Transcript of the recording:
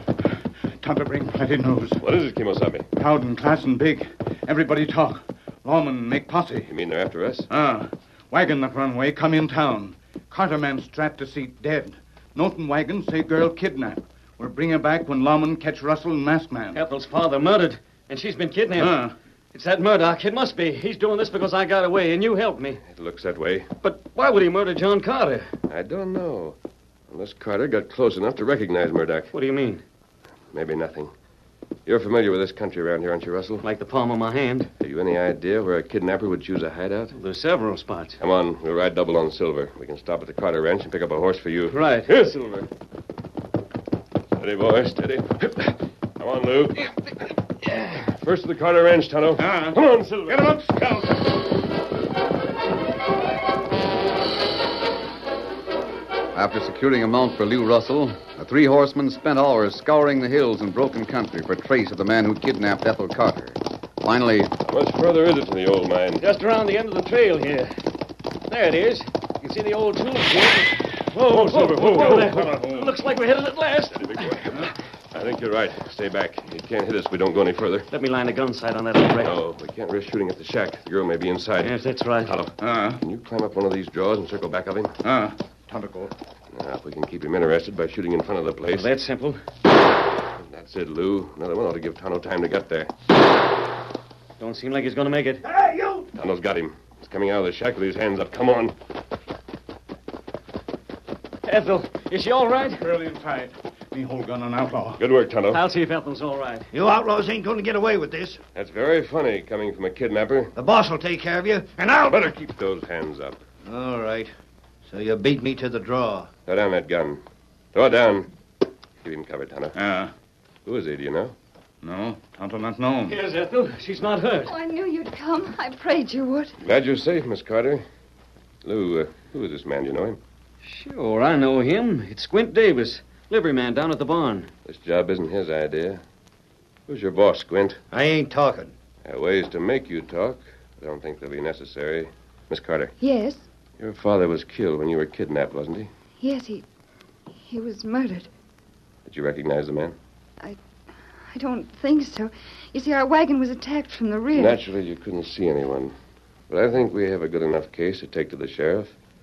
Tonto bring plenty news. What is it, Kimosabe? Cowden, Class, and Big. Everybody talk. Lawman make posse. You mean they're after us? Ah. Wagon that run away come in town. Carter man strapped to seat dead. Norton wagon say girl kidnapped. We'll bring her back when Lawman catch Russell and Masked Man. Ethel's father murdered, and she's been kidnapped. Huh. It's that Murdoch. It must be. He's doing this because I got away, and you helped me. It looks that way. But why would he murder John Carter? I don't know. Unless Carter got close enough to recognize Murdoch. What do you mean? Maybe nothing. You're familiar with this country around here, aren't you, Russell? Like the palm of my hand. Have you any idea where a kidnapper would choose a hideout? There's several spots. Come on, we'll ride double on Silver. We can stop at the Carter Ranch and pick up a horse for you. Right. Here, Silver. Steady, boy, steady. Come on, Lou. First to the Carter Ranch, Tonto. Come on, Silver. Ah. Get him up, After securing a mount for Lew Russell, the three horsemen spent hours scouring the hills and broken country for trace of the man who kidnapped Ethel Carter. Finally, How much further is it to the old mine? Just around the end of the trail here. There it is. You can see the old tulip field. Whoa, Whoa, Silver, whoa, whoa, there. whoa, whoa. Looks like we're headed at last. I think you're right. Stay back. It can't hit us if we don't go any further. Let me line a gun sight on that old wreck. No, we can't risk shooting at the shack. The girl may be inside. Yes, that's right. Tonto, Ah, can you climb up one of these draws and circle back of him? ah. Tonto go. Now, if we can keep him interested by shooting in front of the place. Well, that's simple. That's it, Lou. Another one ought to give Tonto time to get there. Don't seem like he's going to make it. Tonto's got him. He's coming out of the shack with his hands up. Come on. Ah. Ethel, is she all right? Girl inside. Me hold gun on outlaw. Good work, Tonto. I'll see if Ethel's all right. You outlaws ain't going to get away with this. That's very funny coming from a kidnapper. The boss will take care of you, and I'll. Better keep those hands up. All right. So you beat me to the draw. Throw down that gun. Throw it down. Give him cover, Tonto. Ah. Who is he, do you know? No, Tonto not know. Here's Ethel. She's not hurt. Oh, I knew you'd come. I prayed you would. Glad you're safe, Miss Carter. Lou, uh, who is this man? Do you know him? Sure, I know him. Hmm, It's Squint Davis, livery man down at the barn. This job isn't his idea. Who's your boss, Squint? I ain't talking. There are ways to make you talk. I don't think they'll be necessary. Miss Carter, Yes, your father was killed when you were kidnapped, wasn't he? yes, he. He was murdered. Did you recognize the man? I don't think so. You see, our wagon was attacked from the rear. Naturally, you couldn't see anyone. But I think we have a good enough case to take to the sheriff.